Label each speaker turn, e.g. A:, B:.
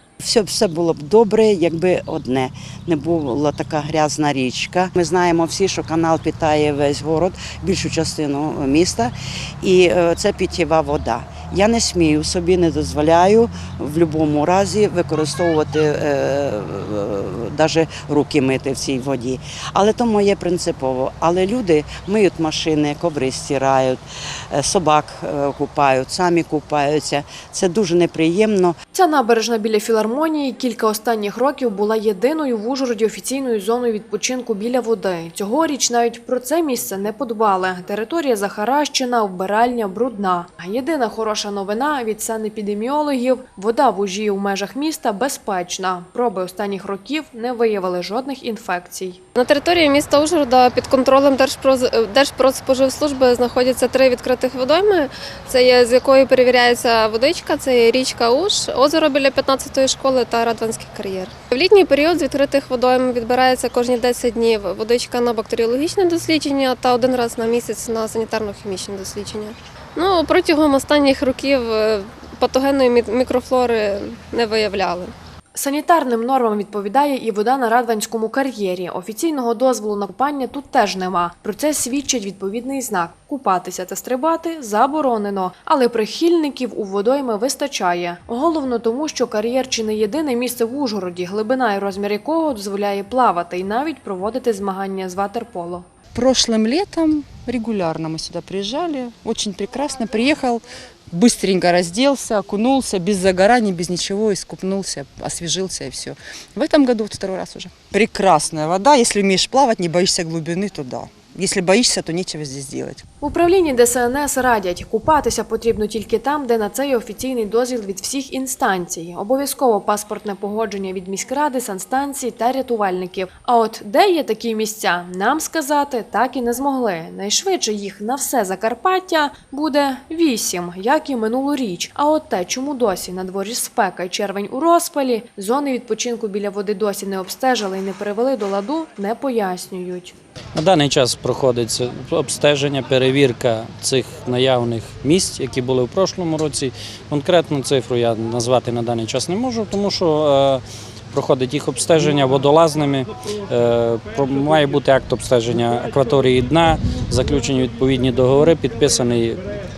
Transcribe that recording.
A: Все, все було б добре, якби одне не була така грязна річка. Ми знаємо всі, що канал питає весь город, більшу частину міста, і е, це питєва вода. Я не смію собі, не дозволяю в будь-якому разі використовувати е, навіть руки мити в цій воді. Але то моє принципово. Але люди миють машини, коври стирають, е, собак е, купають, самі купаються. Це дуже неприємно.
B: Ця набережна біля філармонії кілька останніх років була єдиною в Ужгороді офіційною зоною відпочинку біля води. Цьогоріч навіть про це місце не подбали. Територія захаращена, вбиральня брудна. Єдина хороша новина від санепідеміологів – вода в ужі у межах міста безпечна. Проби останніх років не виявили жодних інфекцій.
C: На території міста Ужгорода під контролем Держпродспоживслужби знаходяться три відкритих водойми. Це є з якої перевіряється водичка, це річка Уж, озеро біля 15-ї школи та Радванський кар'єр. В літній період з відкритих водойм відбирається кожні 10 днів водичка на бактеріологічне дослідження та один раз на місяць на санітарно-хімічне дослідження. Ну протягом останніх років е, патогенної мікрофлори не виявляли.
B: Санітарним нормам відповідає і вода на Радванському кар'єрі. Офіційного дозволу на купання тут теж нема. Про це свідчить відповідний знак. Купатися та стрибати заборонено, але прихильників у водойми вистачає. Головно тому, що кар'єр чи не єдине місце в Ужгороді, глибина і розмір якого дозволяє плавати і навіть проводити змагання з ватерполо.
D: Прошлым летом регулярно мы сюда приезжали, очень прекрасно. Приехал, быстренько разделся, окунулся, без загораний, без ничего, искупнулся, освежился и все. В этом году вот второй раз уже. Прекрасная вода, если умеешь плавать, не боишься глубины, то да. Если боишься, то нечего здесь делать.
B: В управлінні ДСНС радять, купатися потрібно тільки там, де на це є офіційний дозвіл від всіх інстанцій. Обов'язково паспортне погодження від міськради, санстанцій та рятувальників. А от де є такі місця, нам сказати так і не змогли. Найшвидше їх на все Закарпаття буде вісім, як і минулоріч. А от те, чому досі на дворі спека й червень у розпалі, зони відпочинку біля води досі не обстежили і не перевели до ладу, не пояснюють.
E: На даний час проходить обстеження, перевірка цих наявних місць, які були в прошлому році. Конкретну цифру я назвати на даний час не можу, тому що е, проходить їх обстеження водолазними. Е, має бути акт обстеження акваторії дна, заключені відповідні договори, підписаний